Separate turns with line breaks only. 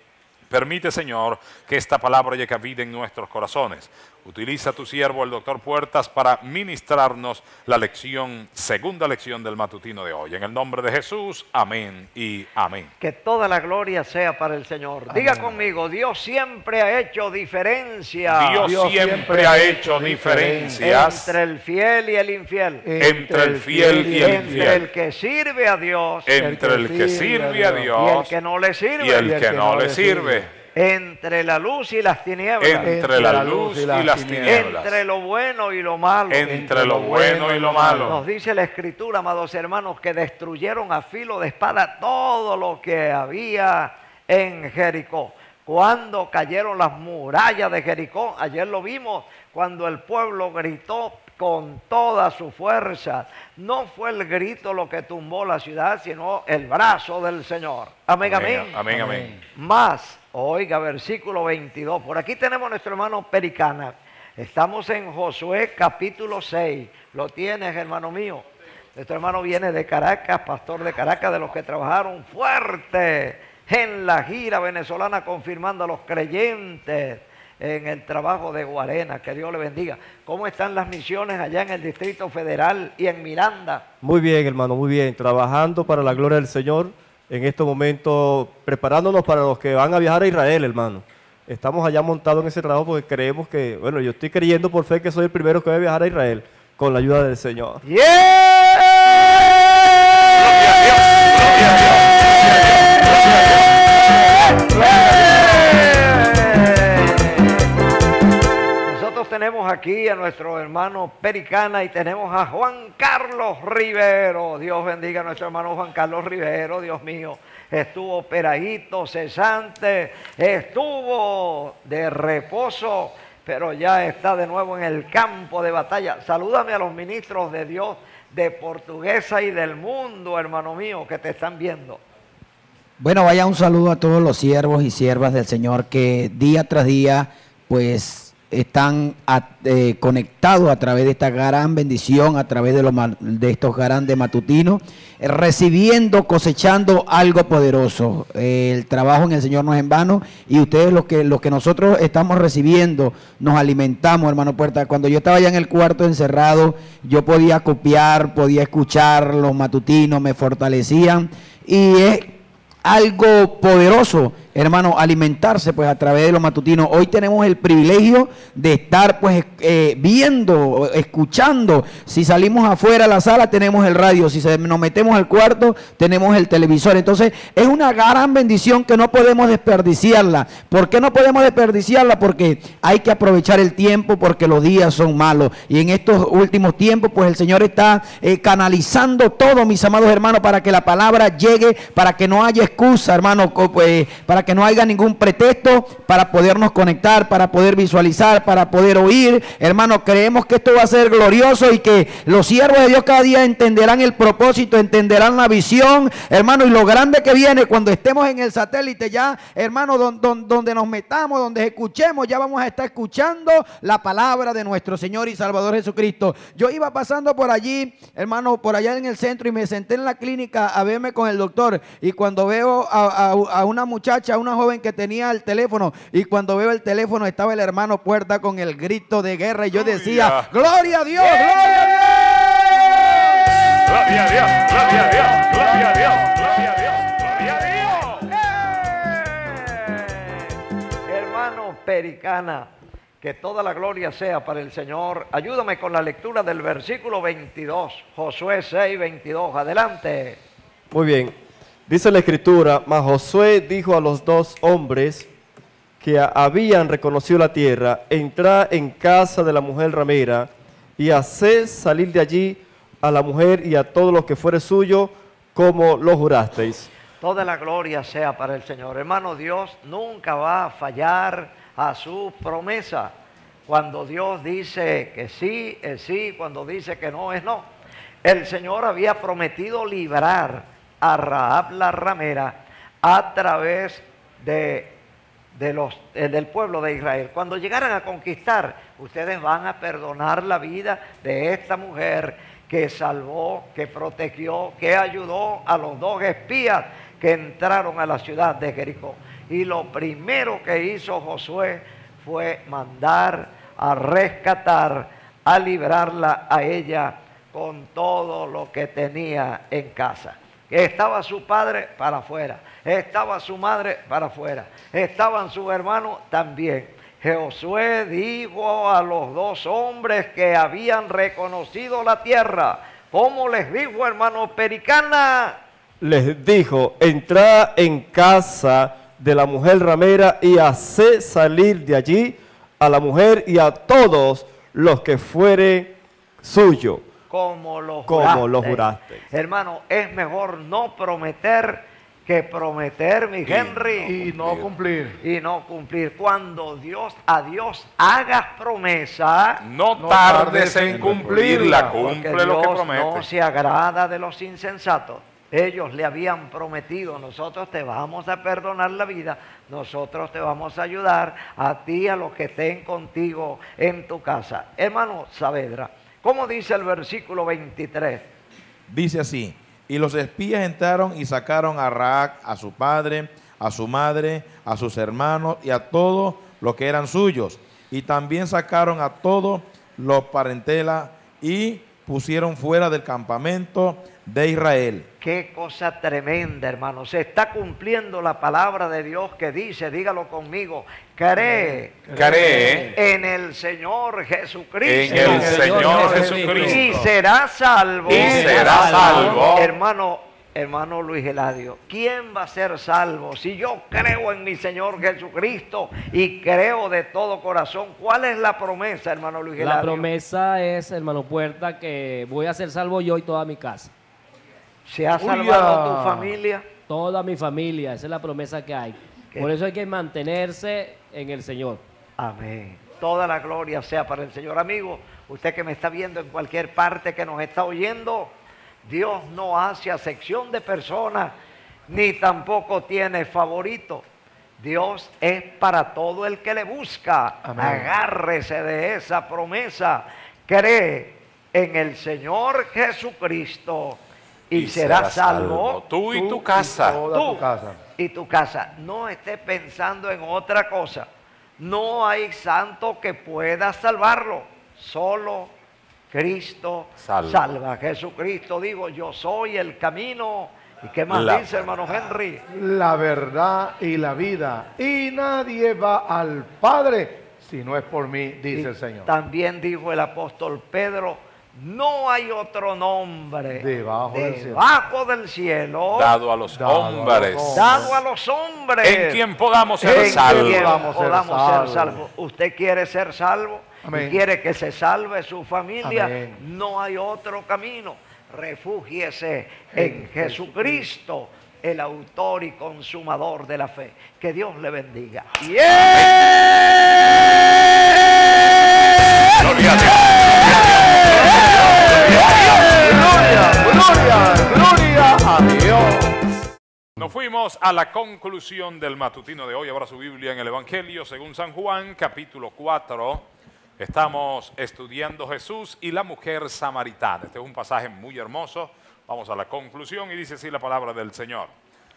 Permite, Señor, que esta palabra llegue a vida en nuestros corazones. Utiliza a tu siervo, el doctor Puertas, para ministrarnos la lección, segunda lección del matutino de hoy. En el nombre de Jesús, amén y amén.
Que toda la gloria sea para el Señor. Diga conmigo, Dios siempre ha hecho diferencia
Dios,
Dios
siempre
siempre
ha hecho diferencias
entre el fiel y el infiel.
entre el fiel y el
entre el
infiel,
que sirve a Dios
entre el que sirve a
y el
Dios
que no le sirve.
y el que no le sirve,
Entre la luz y las tinieblas.
entre la luz y las tinieblas,
entre lo bueno y lo malo.
entre lo bueno y lo malo.
Nos dice la escritura, amados hermanos, que destruyeron a filo de espada todo lo que había en Jericó. Cuando cayeron las murallas de Jericó, ayer lo vimos, cuando el pueblo gritó con toda su fuerza. No fue el grito lo que tumbó la ciudad, sino el brazo del Señor. Amén, amén.
Amén, amén.
Más, oiga, versículo 22. Por aquí tenemos nuestro hermano Pericana. Estamos en Josué capítulo 6. Lo tienes, hermano mío. Nuestro hermano viene de Caracas, pastor de Caracas, de los que trabajaron fuerte en la gira venezolana confirmando a los creyentes en el trabajo de Guarena. Que Dios le bendiga. ¿Cómo están las misiones allá en el Distrito Federal y en Miranda?
Muy bien, hermano, muy bien. Trabajando para la gloria del Señor. En estos momentos, preparándonos para los que van a viajar a Israel, hermano. Estamos allá montados en ese trabajo porque creemos que, bueno, yo estoy creyendo por fe que soy el primero que va a viajar a Israel con la ayuda del Señor.
Aquí a nuestro hermano Pericana y tenemos a Juan Carlos Rivero. Dios bendiga a nuestro hermano Juan Carlos Rivero, Dios mío. Estuvo operadito, cesante, estuvo de reposo, pero ya está de nuevo en el campo de batalla. Salúdame a los ministros de Dios de Portuguesa y del mundo, hermano mío, que te están viendo.
Bueno, vaya un saludo a todos los siervos y siervas del Señor que día tras día, pues están eh, conectados a través de esta gran bendición, a través de, los de estos grandes matutinos, eh, recibiendo, cosechando algo poderoso. El trabajo en el Señor no es en vano y ustedes los que, los que nosotros estamos recibiendo, nos alimentamos, hermano Puerta. Cuando yo estaba allá en el cuarto encerrado, yo podía copiar, podía escuchar los matutinos, me fortalecían y es algo poderoso, hermano, alimentarse pues a través de los matutinos. Hoy tenemos el privilegio de estar pues eh, viendo, escuchando. Si salimos afuera a la sala tenemos el radio, si nos metemos al cuarto tenemos el televisor. Entonces es una gran bendición que no podemos desperdiciarla. ¿Por qué no podemos desperdiciarla? Porque hay que aprovechar el tiempo porque los días son malos. Y en estos últimos tiempos pues el Señor está eh, canalizando todo, mis amados hermanos, para que la palabra llegue, para que no haya excusa, hermano, pues, para que no haya ningún pretexto para podernos conectar, para poder visualizar, para poder oír. Hermano, creemos que esto va a ser glorioso y que los siervos de Dios cada día entenderán el propósito, entenderán la visión, hermano, y lo grande que viene cuando estemos en el satélite ya, hermano, don- don- donde nos metamos, donde escuchemos, ya vamos a estar escuchando la palabra de nuestro Señor y Salvador Jesucristo. Yo iba pasando por allí, hermano, por allá en el centro y me senté en la clínica a verme con el doctor y cuando veo a una muchacha, a una joven que tenía el teléfono y cuando veo el teléfono estaba el hermano Puerta con el grito de guerra y yo decía, gloria a Dios, gloria a Dios.
Gloria a Dios, gloria a Dios, gloria a Dios, gloria a Dios, gloria a Dios.
Hermano Pericana, que toda la gloria sea para el Señor. Ayúdame con la lectura del versículo 22, Josué 6, 22. Adelante.
Muy bien. Dice la escritura, mas Josué dijo a los dos hombres que habían reconocido la tierra, entrad en casa de la mujer ramera y haced salir de allí a la mujer y a todo lo que fuere suyo, como lo jurasteis.
Toda la gloria sea para el Señor. Hermano, Dios nunca va a fallar a su promesa. Cuando Dios dice que sí, es sí. Cuando dice que no, es no. El Señor había prometido librar a Rahab la ramera a través de, de los, eh, del pueblo de Israel. Cuando llegaran a conquistar, ustedes van a perdonar la vida de esta mujer que salvó, que protegió, que ayudó a los dos espías que entraron a la ciudad de Jericó. Y lo primero que hizo Josué fue mandar a rescatar, a librarla a ella con todo lo que tenía en casa. Estaba su padre para afuera, estaba su madre para afuera, estaban sus hermanos también. Josué dijo a los dos hombres que habían reconocido la tierra, ¿cómo les dijo hermano Pericana?
Les dijo, entrad en casa de la mujer ramera y haced salir de allí a la mujer y a todos los que fuere suyo.
Como lo
Como
juraste.
lo juraste.
Hermano, es mejor no prometer que prometer, mi Henry,
Y no cumplir.
y no cumplir. Cuando Dios a Dios hagas promesa,
No,
No
tardes
tardes
en cumplirla, cumple lo que promete.
no se agrada de los insensatos. Ellos le habían prometido, nosotros te vamos a perdonar la vida, nosotros te vamos a ayudar a ti, a los que estén contigo en tu casa. Hermano Saavedra, ¿cómo dice el versículo 23?
Dice así, y los espías entraron y sacaron a Raak, a su padre, a su madre, a sus hermanos y a todos los que eran suyos. Y también sacaron a todos los parentelas y pusieron fuera del campamento de Israel.
Qué cosa tremenda, hermano. Se está cumpliendo la palabra de Dios que dice, dígalo conmigo, cree
Cree
en el Señor Jesucristo.
en el
Señor Jesucristo.
y será salvo.
Y será salvo.
Hermano, hermano Luis Eladio, ¿quién va a ser salvo? Si yo creo en mi Señor Jesucristo y creo de todo corazón, ¿cuál es la promesa, hermano Luis
La
Eladio?
promesa es, hermano Puerta, que voy a ser salvo yo y toda mi casa.
¿Se ha salvado tu familia?
Toda mi familia, esa es la promesa que hay.
¿Qué?
Por eso hay que mantenerse en el Señor.
Amén. Toda la gloria sea para el Señor. Amigo, usted que me está viendo en cualquier parte que nos está oyendo, Dios no hace acepción de personas, ni tampoco tiene favorito. Dios es para todo el que le busca.
Amén.
Agárrese de esa promesa. Cree en el Señor Jesucristo y, será salvo
Tú y tu casa.
Toda
Tú
tu casa.
y tu casa. No esté pensando en otra cosa. No hay santo que pueda salvarlo. Solo Cristo
Salva.
salva. Jesucristo digo, yo soy el camino. ¿Y qué más
La
dice, hermano Henry?
La verdad y la vida. Y nadie va al Padre si no es por mí, dice
Y
el Señor.
También dijo el apóstol Pedro, no hay otro nombre
Debajo del cielo.
debajo del cielo
Dado a los
Dado
hombres.
hombres.
dado a los hombres.
En quien podamos ser
en quien
salvos.
Podamos ser
podamos ser
salvos.
salvos. Usted quiere ser salvo
Amén.
y quiere que se salve su familia.
Amén.
No hay otro camino. Refúgiese en Jesucristo, el autor y consumador de la fe. Que Dios le bendiga.
Gloria Nos fuimos a la conclusión del matutino de hoy. Ahora su Biblia en el Evangelio según San Juan, capítulo 4. Estamos estudiando Jesús y la mujer samaritana. Este es un pasaje muy hermoso. Vamos a la conclusión y dice así la palabra del Señor.